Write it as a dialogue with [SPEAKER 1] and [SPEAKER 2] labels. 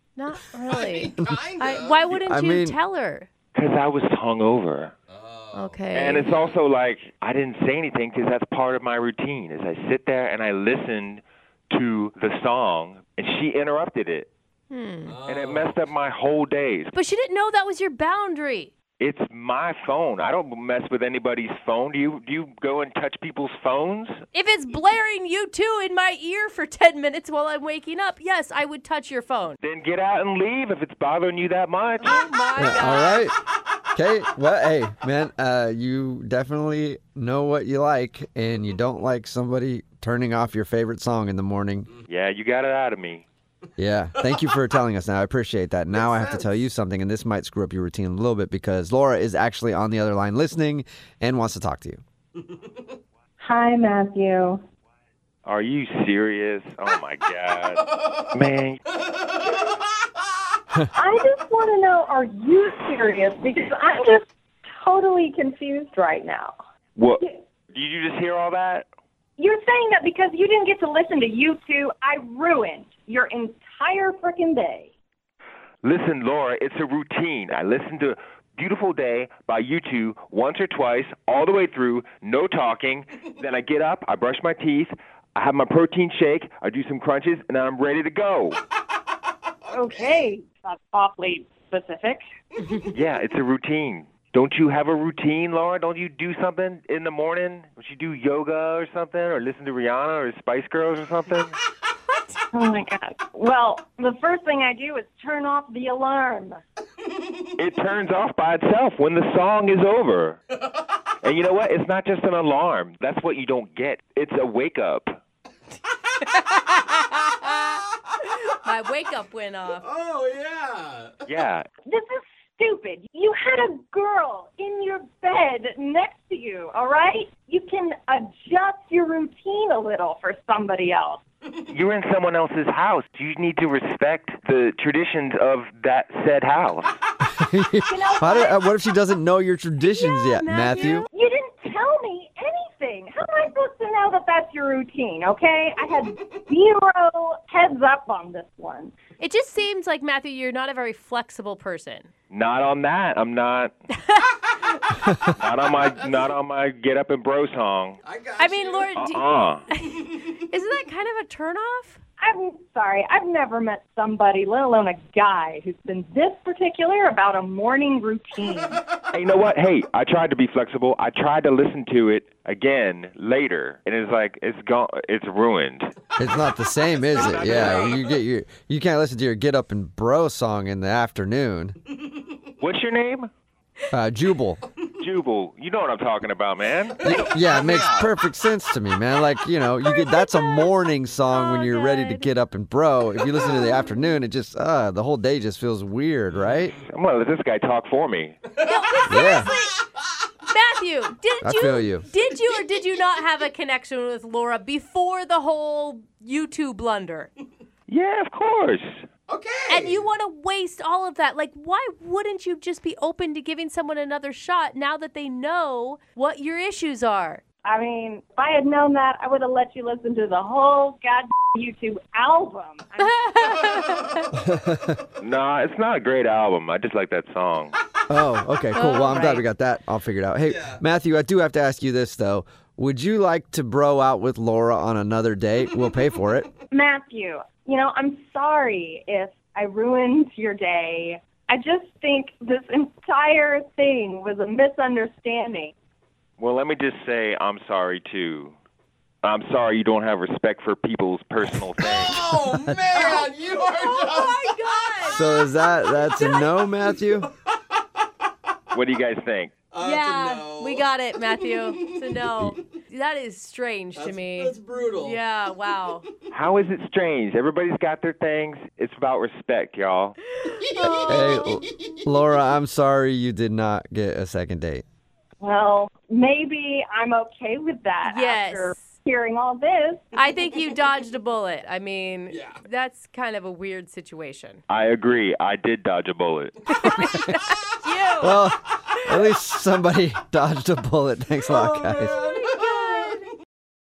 [SPEAKER 1] Not really.
[SPEAKER 2] Kind
[SPEAKER 1] I,
[SPEAKER 2] of.
[SPEAKER 1] why wouldn't
[SPEAKER 3] I
[SPEAKER 1] you
[SPEAKER 3] mean-
[SPEAKER 1] tell her?
[SPEAKER 4] Because I was hungover,
[SPEAKER 2] Oh.
[SPEAKER 1] Okay.
[SPEAKER 4] and it's also like I didn't say anything because that's part of my routine. Is I sit there and I listen to the song, and she interrupted it, and it messed up my whole days.
[SPEAKER 1] but she didn't know that was your boundary.
[SPEAKER 4] It's my phone. I don't mess with anybody's phone. Do you? Do you go and touch people's phones?
[SPEAKER 1] If it's blaring you two in my ear for 10 minutes while I'm waking up, yes, I would touch your phone.
[SPEAKER 4] Then get out and leave if it's bothering you that much.
[SPEAKER 3] Yeah, all right. Okay. Well, hey, man, uh, you definitely know what you like, and you don't like somebody turning off your favorite song in the morning.
[SPEAKER 4] Yeah, you got it out of me.
[SPEAKER 3] Yeah. Thank you for telling us now. I appreciate that. Now I have to tell you something, and this might screw up your routine a little bit because Laura is actually on the other line listening and wants to talk to you.
[SPEAKER 5] Hi, Matthew.
[SPEAKER 4] Are you serious? Oh my god. Man,
[SPEAKER 5] I just want to know are you serious? Because I'm just totally confused right now.
[SPEAKER 4] what did you just hear all that?
[SPEAKER 5] You're saying that because you didn't get to listen to you two, I ruined your entire frickin' day.
[SPEAKER 4] Listen, Laura, it's a routine. I listen to Beautiful Day by you two once or twice, all the way through, no talking. then I get up, I brush my teeth, I have my protein shake, I do some crunches, and then I'm ready to go.
[SPEAKER 5] Okay, that's awfully specific.
[SPEAKER 4] yeah, it's a routine. Don't you have a routine, Laura? Don't you do something in the morning? Don't you do yoga or something, or listen to Rihanna or Spice Girls or something?
[SPEAKER 5] Oh my god. Well, the first thing I do is turn off the alarm.
[SPEAKER 4] it turns off by itself when the song is over. and you know what? It's not just an alarm. That's what you don't get. It's a wake up.
[SPEAKER 1] My wake up went off.
[SPEAKER 2] oh yeah.
[SPEAKER 4] Yeah.
[SPEAKER 5] This is stupid. You had a girl in your bed next to you, all right? You can adjust your routine a little for somebody else.
[SPEAKER 4] You're in someone else's house. You need to respect the traditions of that said house.
[SPEAKER 3] How do, uh, what if she doesn't know your traditions yet, Matthew?
[SPEAKER 5] You didn't tell me anything. How am I supposed to know that that's your routine, okay? I had zero heads up on this one.
[SPEAKER 1] It just seems like, Matthew, you're not a very flexible person.
[SPEAKER 4] Not on that. I'm not. not on my. Not on my get up and bro song.
[SPEAKER 2] I got
[SPEAKER 1] I mean,
[SPEAKER 2] you.
[SPEAKER 1] Laura, do-
[SPEAKER 4] Uh.
[SPEAKER 1] isn't that kind of a turnoff?
[SPEAKER 5] I'm sorry, I've never met somebody, let alone a guy, who's been this particular about a morning routine.
[SPEAKER 4] Hey, you know what? Hey, I tried to be flexible. I tried to listen to it again later, and it's like it's gone. It's ruined.
[SPEAKER 3] It's not the same, is it? Yeah, you get your you can't listen to your get up and bro song in the afternoon.
[SPEAKER 4] What's your name?
[SPEAKER 3] Uh, Jubal.
[SPEAKER 4] Jubal. You know what I'm talking about, man.
[SPEAKER 3] Yeah, it makes perfect sense to me, man. Like you know, you get that's a morning song when you're ready to get up and bro. If you listen to the afternoon, it just uh the whole day just feels weird, right?
[SPEAKER 4] I'm gonna let this guy talk for me.
[SPEAKER 3] Yeah,
[SPEAKER 1] Matthew, did
[SPEAKER 3] I
[SPEAKER 1] you,
[SPEAKER 3] feel you.
[SPEAKER 1] Did you or did you not have a connection with Laura before the whole YouTube blunder?
[SPEAKER 4] Yeah, of course.
[SPEAKER 2] Okay.
[SPEAKER 1] And you want to waste all of that. Like, why wouldn't you just be open to giving someone another shot now that they know what your issues are?
[SPEAKER 5] I mean, if I had known that, I would have let you listen to the whole goddamn YouTube album. I mean,
[SPEAKER 4] Nah, it's not a great album. I just like that song.
[SPEAKER 3] Oh, okay, cool. Well, I'm glad we got that all figured out. Hey, Matthew, I do have to ask you this though. Would you like to bro out with Laura on another date? We'll pay for it.
[SPEAKER 5] Matthew, you know, I'm sorry if I ruined your day. I just think this entire thing was a misunderstanding.
[SPEAKER 4] Well, let me just say I'm sorry too. I'm sorry you don't have respect for people's personal things.
[SPEAKER 2] Oh man, you
[SPEAKER 1] Oh
[SPEAKER 2] are just.
[SPEAKER 3] So is that that's a no, Matthew?
[SPEAKER 4] what do you guys think?
[SPEAKER 2] Uh, it's
[SPEAKER 1] yeah,
[SPEAKER 2] a no.
[SPEAKER 1] we got it, Matthew. So no, that is strange to
[SPEAKER 2] That's-
[SPEAKER 1] me.
[SPEAKER 2] That's brutal.
[SPEAKER 1] yeah, wow.
[SPEAKER 4] How is it strange? Everybody's got their things. It's about respect, y'all.
[SPEAKER 3] Hey, L- Laura, I'm sorry you did not get a second date.
[SPEAKER 5] Well, maybe I'm okay with that
[SPEAKER 1] Yes.
[SPEAKER 5] after hearing all this.
[SPEAKER 1] I think you dodged a bullet. I mean,
[SPEAKER 2] Yeah.
[SPEAKER 1] that's kind of a weird situation.
[SPEAKER 4] I agree. I did dodge a bullet.
[SPEAKER 1] You.
[SPEAKER 3] Well, at least somebody dodged a bullet. Thanks a lot, guys.